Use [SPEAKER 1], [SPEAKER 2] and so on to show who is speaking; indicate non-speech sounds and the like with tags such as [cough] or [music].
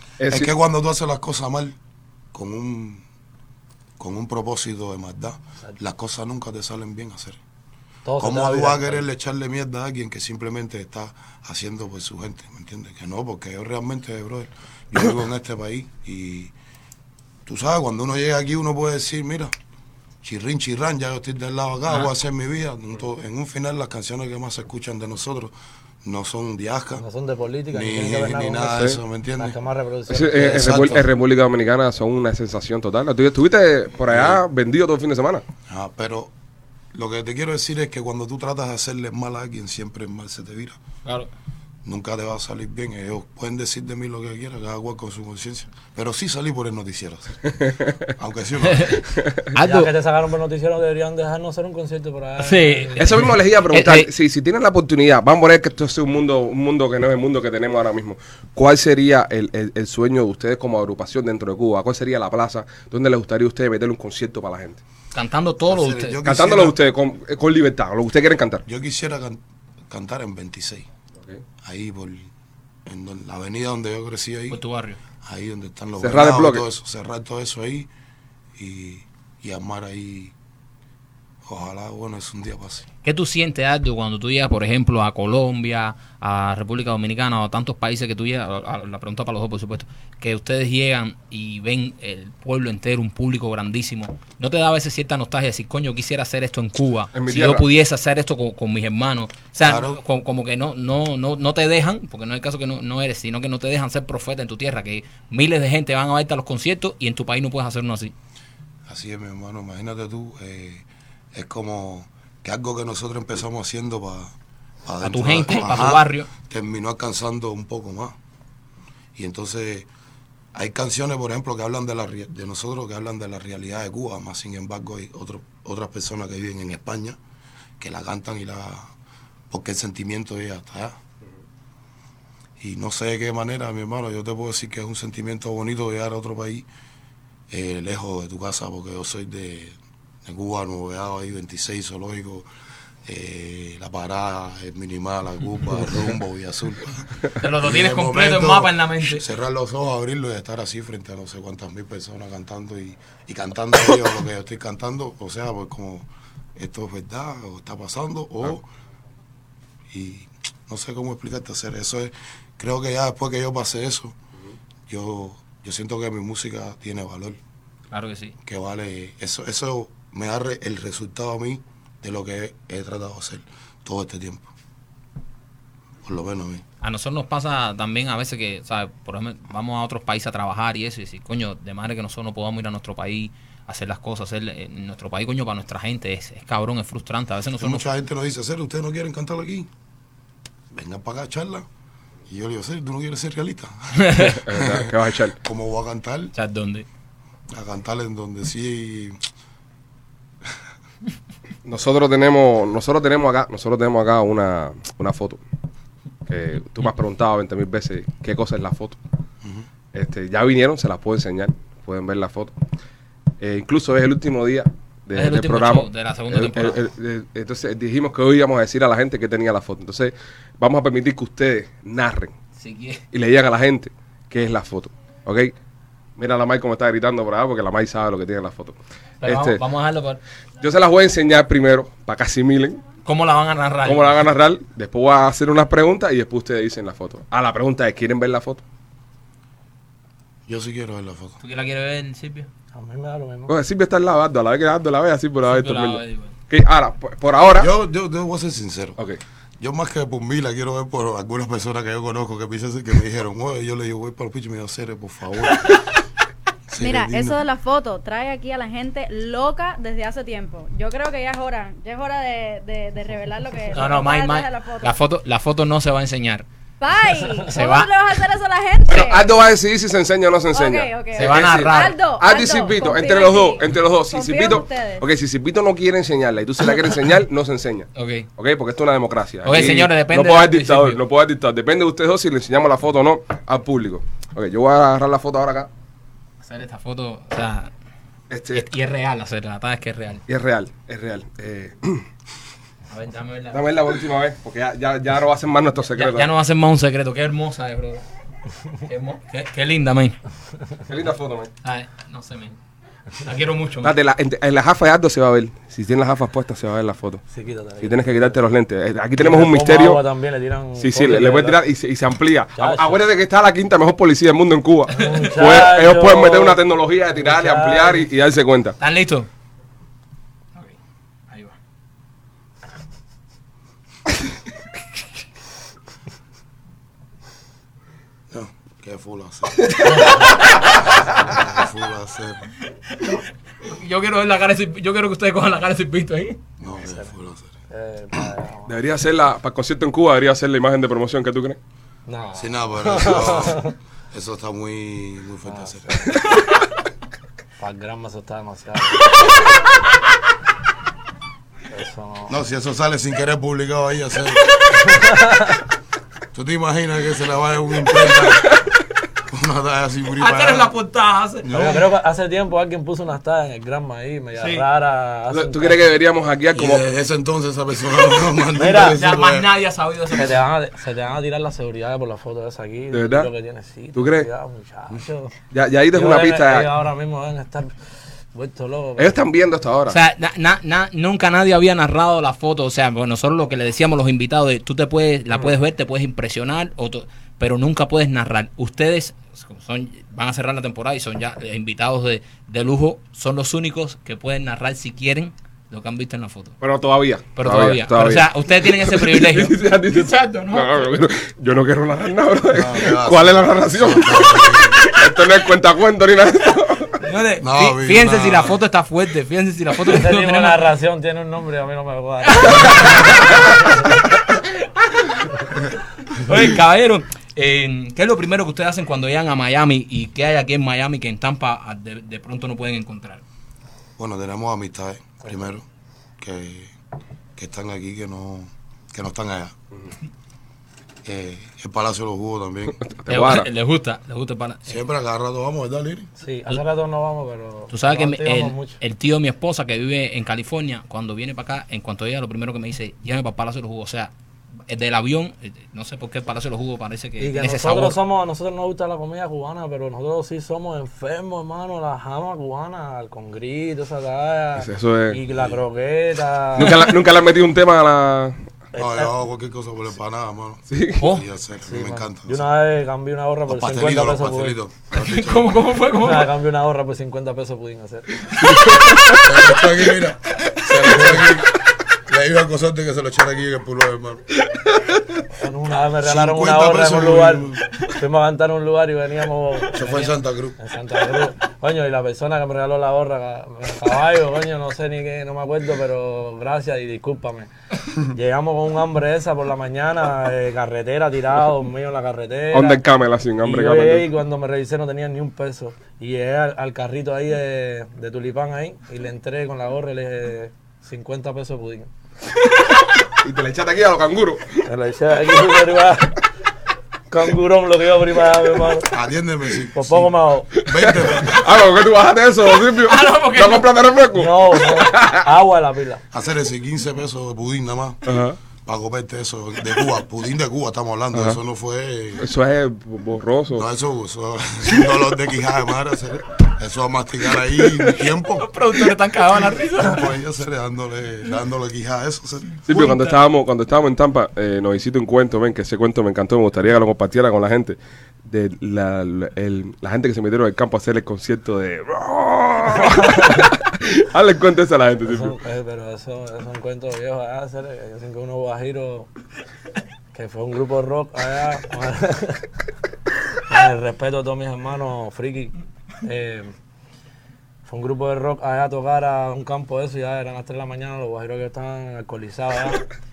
[SPEAKER 1] Es,
[SPEAKER 2] Es
[SPEAKER 1] decir,
[SPEAKER 2] que cuando tú haces las cosas mal, con un, con un propósito de maldad, las cosas nunca te salen bien hacer.
[SPEAKER 3] Todos se
[SPEAKER 2] ¿Cómo
[SPEAKER 3] estaban
[SPEAKER 2] tú vas a
[SPEAKER 3] mirando.
[SPEAKER 2] quererle echarle mierda a alguien que simplemente está haciendo por su gente? ¿Me entiendes? Que no, porque yo realmente, brother, yo vivo en este país y tú sabes, cuando uno llega aquí uno puede decir, mira, chirrín, chirrán, ya yo estoy del lado acá, voy a hacer mi vida. En to- En un final las canciones que más se escuchan de nosotros no son de Asca,
[SPEAKER 3] No son de política, ni,
[SPEAKER 2] ni,
[SPEAKER 3] tienen que ver
[SPEAKER 2] ni
[SPEAKER 3] con
[SPEAKER 2] nada
[SPEAKER 3] eso.
[SPEAKER 2] de eso, ¿me
[SPEAKER 3] Las
[SPEAKER 2] entiendes?
[SPEAKER 3] que más
[SPEAKER 1] es decir,
[SPEAKER 3] reproducción.
[SPEAKER 1] en- en,
[SPEAKER 2] Exacto.
[SPEAKER 1] Repu- en República Dominicana son una sensación total. Tú estuviste por allá vendido todo el fin de semana.
[SPEAKER 2] Ah, pero lo que te quiero decir es que cuando tú tratas de hacerle mal a alguien, siempre el mal se te vira.
[SPEAKER 4] Claro.
[SPEAKER 2] Nunca te va a salir bien. Ellos pueden decir de mí lo que quieran, cada cual con su conciencia. Pero sí salí por el noticiero. Aunque sí, no.
[SPEAKER 3] Ya que te sacaron por noticiero, deberían dejarnos hacer un concierto por ahí.
[SPEAKER 4] Sí.
[SPEAKER 1] Eso mismo les iba a preguntar.
[SPEAKER 4] Eh, eh.
[SPEAKER 1] si, si tienen la oportunidad, vamos a poner que esto es un mundo, un mundo que no es el mundo que tenemos ahora mismo. ¿Cuál sería el, el- el sueño de ustedes como agrupación dentro de Cuba? ¿Cuál sería la plaza donde les gustaría a ustedes meterle un concierto para la gente?
[SPEAKER 4] Cantando todo lo de ustedes.
[SPEAKER 2] Yo
[SPEAKER 1] Cantándolo
[SPEAKER 2] quisiera-
[SPEAKER 1] ustedes con, eh, con libertad, lo que ustedes quieren cantar.
[SPEAKER 2] Yo quisiera can- cantar en 26. Ahí por en don- la avenida donde yo crecí
[SPEAKER 4] Por
[SPEAKER 2] ahí.
[SPEAKER 4] pues, tu barrio.
[SPEAKER 2] Ahí donde están los
[SPEAKER 1] Cerrar el
[SPEAKER 2] venados y
[SPEAKER 1] bloque.
[SPEAKER 2] todo eso. Cerrar todo eso ahí y, y armar ahí Ojalá, bueno, es un día pase.
[SPEAKER 4] ¿Qué tú sientes, Aldo, cuando tú llegas, por ejemplo, a Colombia, a República Dominicana o a tantos países que tú llegas? a- a- La pregunta para los dos, por supuesto. Que ustedes llegan y ven el pueblo entero, un público grandísimo. ¿No te da a veces cierta nostalgia de decir, coño, yo quisiera hacer esto en Cuba?
[SPEAKER 1] En mi
[SPEAKER 4] si
[SPEAKER 1] tierra.
[SPEAKER 4] yo pudiese hacer esto con, con mis hermanos. O sea,
[SPEAKER 2] Claro.
[SPEAKER 4] co- como, que no, no, no, no te dejan, porque no es el caso que no, no eres, sino que no te dejan ser profeta en tu tierra, que miles de gente van a verte a los conciertos y en tu país no puedes hacer uno así.
[SPEAKER 2] Así es, mi hermano. Imagínate tú, eh, es como que algo que nosotros empezamos haciendo para
[SPEAKER 4] Pa' tu gente, pa' tu barrio.
[SPEAKER 2] Terminó alcanzando un poco más. Y entonces hay canciones, por ejemplo, que hablan de la rea- de nosotros, que hablan de la realidad de Cuba, más sin embargo hay otro- otras personas que viven en España que la cantan y la porque el sentimiento llega hasta allá. Y no sé de qué manera, mi hermano, yo te puedo decir que es un sentimiento bonito llegar a otro país eh, lejos de tu casa, porque yo soy de, de Cuba, Nuevo Beado, ahí 26 zoológicos, eh, La Parada, el Minimal, La Cuba, el Rumbo, Villa Azul.
[SPEAKER 4] Te lo- lo
[SPEAKER 2] Y
[SPEAKER 4] tienes
[SPEAKER 2] de
[SPEAKER 4] completo, el mapa en la mente.
[SPEAKER 2] Cerrar los ojos, abrirlo y estar así frente a no sé cuántas mil personas cantando y, y cantando ellos lo que yo estoy cantando, o sea, pues como esto es verdad, o está pasando, o... Y no sé cómo explicarte hacer eso. Es, creo que ya después que yo pasé eso, yo, yo siento que mi música tiene valor
[SPEAKER 4] Claro que sí.
[SPEAKER 2] que vale. Eso, eso me da re- el resultado a mí de lo que he, he tratado de hacer todo este tiempo. Por lo menos a mí.
[SPEAKER 4] A nosotros nos pasa también a veces que, ¿sabes? Por ejemplo, vamos a otros países a trabajar y eso, y decir, coño, de madre que nosotros no podamos ir a nuestro país, a hacer las cosas, hacer eh, en nuestro país, coño, para nuestra gente, es, es cabrón, es frustrante. A veces
[SPEAKER 2] Que
[SPEAKER 4] nosotros
[SPEAKER 2] mucha gente nos dice, Cero, ¿ustedes no quieren cantar aquí? Vengan para acá, charla. Y yo le digo, Cero, ¿tú no quieres ser realista?
[SPEAKER 1] [laughs] Es verdad, ¿Qué vas a echar?
[SPEAKER 2] ¿Cómo voy a cantar?
[SPEAKER 4] no- ¿Sabes dónde?
[SPEAKER 2] A cantar en donde sí.
[SPEAKER 1] Nosotros tenemos, nosotros tenemos acá, nosotros tenemos acá una, una foto. Que tú me has preguntado 20 mil veces qué cosa es la foto. Este, ya vinieron, se las puedo enseñar, pueden ver la foto. Eh, incluso es el último día de-
[SPEAKER 4] Es el
[SPEAKER 1] del
[SPEAKER 4] último
[SPEAKER 1] programa.
[SPEAKER 4] show de la segunda
[SPEAKER 1] El- el-
[SPEAKER 4] temporada.
[SPEAKER 1] el- el- entonces dijimos que hoy íbamos a decir a la gente que tenía la foto. Entonces vamos a permitir que ustedes narren
[SPEAKER 4] Si quieres.
[SPEAKER 1] y le digan a la gente qué es la foto. ¿Ok? Mira a la Mai como está gritando por acá porque la Mai sabe lo que tiene la foto.
[SPEAKER 4] Pero
[SPEAKER 1] Este,
[SPEAKER 4] vamos, vamos a dejarlo por.
[SPEAKER 1] Yo se las voy a enseñar primero para que asimilen
[SPEAKER 4] ¿Cómo la van a narrar?
[SPEAKER 1] cómo la van a narrar. Después voy a hacer unas preguntas y después ustedes dicen la foto. Ah, la pregunta es, ¿quieren ver la foto?
[SPEAKER 2] Yo sí quiero ver la foto.
[SPEAKER 4] ¿Tú que la quieres ver, Silvio?
[SPEAKER 3] A mí me da lo mismo.
[SPEAKER 1] Oye, Silvia está al lado, Aldo, a la vez que Aldo la vea, así por la vez
[SPEAKER 4] Silvio la
[SPEAKER 1] también.
[SPEAKER 4] ve, digo.
[SPEAKER 1] Ok, Ahora, por, por ahora...
[SPEAKER 2] Yo, yo, yo voy a ser sincero.
[SPEAKER 1] Ok.
[SPEAKER 2] Yo más que por mí la quiero ver por algunas personas que yo conozco que me, dicen- que me dijeron, oye, yo le digo, voy para el picho y me digo, Cere, por
[SPEAKER 5] [laughs]
[SPEAKER 2] favor. Sí,
[SPEAKER 5] Mira,
[SPEAKER 2] Regina.
[SPEAKER 5] eso de la foto trae aquí a la gente loca desde hace tiempo. Yo creo que ya es hora, ya es hora de, de- de revelar lo que
[SPEAKER 4] No, no,
[SPEAKER 5] más
[SPEAKER 4] Mike, Mike.
[SPEAKER 5] Eh, La foto.
[SPEAKER 4] La foto, la foto no se va a enseñar.
[SPEAKER 5] Bye.
[SPEAKER 4] [laughs] Se
[SPEAKER 5] ¿Cómo
[SPEAKER 4] va.
[SPEAKER 5] le vas a hacer eso a la gente?
[SPEAKER 1] Bueno, Aldo va a decidir si se enseña o no se enseña.
[SPEAKER 5] Ok, ok,
[SPEAKER 4] Se
[SPEAKER 5] ok.
[SPEAKER 4] va a narrar.
[SPEAKER 5] Aldo,
[SPEAKER 1] Aldo y
[SPEAKER 5] Aldo,
[SPEAKER 1] Silvito,
[SPEAKER 5] confío
[SPEAKER 1] entre
[SPEAKER 5] en
[SPEAKER 1] los
[SPEAKER 5] ti.
[SPEAKER 1] dos, entre los dos. Si
[SPEAKER 5] Confío en
[SPEAKER 1] Silvito,
[SPEAKER 5] ustedes.
[SPEAKER 1] ok, si Silvito no quiere enseñarla y tú se la quieres enseñar, no se enseña.
[SPEAKER 4] Ok.
[SPEAKER 1] Ok, porque esto es una democracia.
[SPEAKER 4] Ok, señores,
[SPEAKER 1] No
[SPEAKER 4] depende
[SPEAKER 1] puedo
[SPEAKER 4] del
[SPEAKER 1] haber dictador,
[SPEAKER 4] principio.
[SPEAKER 1] no puedo haber dictador. Depende de ustedes dos si le enseñamos la foto o no al público. Ok, yo voy a agarrar la foto ahora acá.
[SPEAKER 4] Hacer esta foto, o sea,
[SPEAKER 1] Este,
[SPEAKER 4] y es real hacerla, la verdad es que es real.
[SPEAKER 1] y es real, es real. Eh, [clears throat]
[SPEAKER 4] A ver, dame verla.
[SPEAKER 1] dame la última vez, porque ya, ya, ya no va a ser más nuestro
[SPEAKER 4] Ya,
[SPEAKER 1] secreto.
[SPEAKER 4] ya no va a ser más un secreto, qué hermosa es, bro. Qué, hermo- qué- qué linda, man.
[SPEAKER 1] Qué linda foto, man.
[SPEAKER 4] Ay, no sé, men. La quiero mucho, men.
[SPEAKER 1] Date, la- en, en las gafas de Aldo se va a ver. Si tienes las gafas puestas, se va a ver la foto.
[SPEAKER 3] Sí, quítate.
[SPEAKER 1] Si tienes que quitarte los lentes. Eh, Aquí tenemos un misterio. Sí, sí, le, le pueden tirar y se, y se amplía. A-
[SPEAKER 3] Chacho.
[SPEAKER 1] Acuérdate que está la quinta mejor policía del mundo en
[SPEAKER 4] [laughs]
[SPEAKER 1] Cuba. Puede-
[SPEAKER 3] Muchacho.
[SPEAKER 1] ellos pueden meter una tecnología de tirar, y
[SPEAKER 3] Muchacho.
[SPEAKER 1] ampliar y, y darse cuenta.
[SPEAKER 4] ¿Están listos? Ok, ahí va.
[SPEAKER 2] No, qué full hacer. [laughs] Qué full hacer.
[SPEAKER 4] Yo quiero ver la cara de Sil- yo quiero que ustedes cojan la cara de Silvito ahí.
[SPEAKER 2] No, qué full hacer.
[SPEAKER 3] Eh,
[SPEAKER 1] Debería ser la, para el concierto en Cuba, debería ser la imagen de promoción que tú crees.
[SPEAKER 3] No.
[SPEAKER 2] Sí, nada, pero eso, eso está muy, muy fuerte hacer.
[SPEAKER 3] Para el Gramma eso está demasiado. eso no.
[SPEAKER 2] No, si eso sale sin querer publicado ahí, hacer. ¿Tú te imaginas que se le vaya un imprenta? Una talla así muy
[SPEAKER 4] Hacer
[SPEAKER 2] parada?
[SPEAKER 4] Ah, la portada. hacer-
[SPEAKER 2] No.
[SPEAKER 3] Yo creo que hace tiempo alguien puso una tag en el Gramma ahí, media
[SPEAKER 4] Sí.
[SPEAKER 3] rara. hace un
[SPEAKER 1] ¿Tú crees que deberíamos hackear
[SPEAKER 2] Y
[SPEAKER 1] como...
[SPEAKER 2] desde ese entonces esa persona no nos mandó
[SPEAKER 3] Mira,
[SPEAKER 2] eso,
[SPEAKER 4] Ya más
[SPEAKER 2] pues.
[SPEAKER 4] nadie ha sabido eso.
[SPEAKER 3] Se te, van a, se te van a tirar la seguridad por la foto de esa aquí.
[SPEAKER 1] ¿De verdad?
[SPEAKER 3] Lo que tienes, sí,
[SPEAKER 1] ¿Tú crees? [laughs]
[SPEAKER 3] cuidado, muchacho.
[SPEAKER 1] Ya, ya ahí te
[SPEAKER 3] Yo
[SPEAKER 1] una
[SPEAKER 3] deben-
[SPEAKER 1] pista.
[SPEAKER 3] ellos ahora mismo deben estar. Vuelto loco.
[SPEAKER 1] Ellos están viendo hasta ahora.
[SPEAKER 4] O sea, na- na- na- nunca nadie había narrado la foto. O sea, bueno, nosotros lo que le decíamos a los invitados de tú te puedes, la puedes ver, te puedes impresionar, o tú- pero nunca puedes narrar. Ustedes son, van a cerrar la temporada y son ya eh, invitados de, de lujo. Son los únicos que pueden narrar si quieren lo que han visto en la foto.
[SPEAKER 1] pero todavía.
[SPEAKER 4] Pero todavía. Pero, o sea, ustedes tienen [laughs]
[SPEAKER 1] [laughs]
[SPEAKER 4] ese privilegio.
[SPEAKER 1] Exacto,
[SPEAKER 4] ¿no?
[SPEAKER 1] yo no quiero narrar nada, bro.
[SPEAKER 2] ¿qué va?
[SPEAKER 1] ¿Cuál es la narración? Esto no es cuenta cuento ni nada. de eso.
[SPEAKER 4] Señores,
[SPEAKER 2] No,
[SPEAKER 4] fí-
[SPEAKER 2] vi
[SPEAKER 4] fíjense
[SPEAKER 2] una-
[SPEAKER 4] si la foto está fuerte. Fíjense si la
[SPEAKER 3] [laughs]
[SPEAKER 4] foto
[SPEAKER 3] Ese
[SPEAKER 4] no
[SPEAKER 3] tipo de
[SPEAKER 4] tenemos-
[SPEAKER 3] narración tiene un nombre, a mí no me
[SPEAKER 4] [laughs]
[SPEAKER 3] acuerdo.
[SPEAKER 4] Oye, caballero, eh, ¿qué es lo primero que ustedes hacen cuando llegan a Miami y qué hay aquí en Miami que en Tampa ah, de, de pronto no pueden encontrar?
[SPEAKER 2] Bueno, tenemos amistades primero que, que están aquí, que no, que no están allá. Eh, el Palacio de los Jugos también.
[SPEAKER 4] Eh,
[SPEAKER 1] Te guarda.
[SPEAKER 4] Les gusta, les gusta para.
[SPEAKER 2] Siempre a cada rato vamos, ¿verdad, Liri?
[SPEAKER 3] Sí, hace rato no vamos, pero.
[SPEAKER 4] Tú sabes que me-
[SPEAKER 3] antes íbamos
[SPEAKER 4] el,
[SPEAKER 3] mucho.
[SPEAKER 4] el tío de mi esposa que vive en California, cuando viene para acá, en cuanto llega, lo primero que me dice, llévame para Palacio de los Jugos. O sea, el del avión, eh, no sé por qué Palacio de los Jugos parece que,
[SPEAKER 3] Y que
[SPEAKER 4] tiene ese sabor. [laughs]
[SPEAKER 3] nosotros somos, nosotros nos gusta la comida cubana, pero nosotros sí somos enfermos, hermano, la jama cubana, el congrito, esa cara,
[SPEAKER 1] Eso- eso es.
[SPEAKER 3] y la croqueta.
[SPEAKER 1] Nunca, la- nunca le han metido un tema a la.
[SPEAKER 2] No, yo hago cualquier cosa por la empanada, mano.
[SPEAKER 1] Sí.
[SPEAKER 4] Oh,
[SPEAKER 2] Y hacer,
[SPEAKER 3] Sí,
[SPEAKER 2] me
[SPEAKER 3] mano.
[SPEAKER 2] encanta.
[SPEAKER 3] Yo una vez cambié una gorra
[SPEAKER 2] los
[SPEAKER 3] por
[SPEAKER 2] pastelitos,
[SPEAKER 3] 50
[SPEAKER 2] los
[SPEAKER 3] pesos pudín.
[SPEAKER 2] pastelitos. Esto
[SPEAKER 4] ¿Cómo, cómo fue? ¿Cómo
[SPEAKER 3] Una vez
[SPEAKER 4] fue?
[SPEAKER 3] cambié una gorra por 50 pesos pudín hacer.
[SPEAKER 2] aquí, mira. Se lo puse aquí. Le iba a acosarte que se lo echara aquí en el pulo, hermano.
[SPEAKER 3] Bueno, Una vez me regalaron una
[SPEAKER 2] 50
[SPEAKER 3] gorra en
[SPEAKER 2] pesos
[SPEAKER 3] un lugar.
[SPEAKER 2] pudín.
[SPEAKER 3] Fuimos a cantar en un lugar y veníamos
[SPEAKER 2] Se fue en Santa Cruz.
[SPEAKER 3] en Santa Cruz. Coño, y la persona que me regaló la gorra, ca- caballo, coño, no sé ni qué, no me acuerdo, pero gracias y discúlpame. Llegamos con un hambre esa por la mañana, eh, carretera tirado, dormido en la carretera.
[SPEAKER 1] Onda el camel así, un
[SPEAKER 3] y
[SPEAKER 1] hombre
[SPEAKER 3] yo
[SPEAKER 1] camel.
[SPEAKER 3] llegué y cuando me revisé no tenía ni un peso. Y llegué al, al carrito ahí de, de tulipán ahí y le entré con la gorra y le dije 50 pesos pudín.
[SPEAKER 1] Y te le echaste aquí a los canguros.
[SPEAKER 3] Me lo hice aquí por privada. Cangurón lo que yo privada, mi hermano.
[SPEAKER 2] Atiéndeme, sí.
[SPEAKER 3] Por poco me ahogo.
[SPEAKER 2] Vente, hermano.
[SPEAKER 1] Ah, no, ¿por qué tú bajaste eso, Silvio?
[SPEAKER 4] [laughs] Ah, no, porque
[SPEAKER 1] ¿No
[SPEAKER 4] no.
[SPEAKER 1] compraste refresco?
[SPEAKER 3] No, no. Agua en la pila.
[SPEAKER 2] Hacer ese 15 pesos de pudín nada más.
[SPEAKER 1] Ajá.
[SPEAKER 2] Para comerte eso de Cuba. Pudín de Cuba estamos hablando. Eso no fue...
[SPEAKER 1] Eso es borroso.
[SPEAKER 2] No, eso, eso [laughs] es un dolor de quijada de madre. hacer- Eso a masticar ahí un tiempo.
[SPEAKER 4] Los productores están cagados en la risa.
[SPEAKER 2] Pues yo seré dándole, dándole quijada a eso. seré.
[SPEAKER 1] Silvio, cuando estábamos, cuando estábamos en Tampa, eh, nos hiciste un cuento, ven, que ese cuento me encantó, me gustaría que lo compartiera con la gente. De la, la- el- la gente que se metieron al campo a hacer el concierto de. [laughs] Hazle el cuento eso a la gente, Silvio.
[SPEAKER 3] Eso- eh, pero eso, eso un cuento viejo allá, hacer, eh, dicen que uno guajiro, que fue un grupo rock allá, con el respeto a todos mis hermanos friki, eh, fue un grupo de rock allá a tocar a un campo de eso, y ya eran las 3 de la mañana, los guajiros que estaban alcoholizados allá,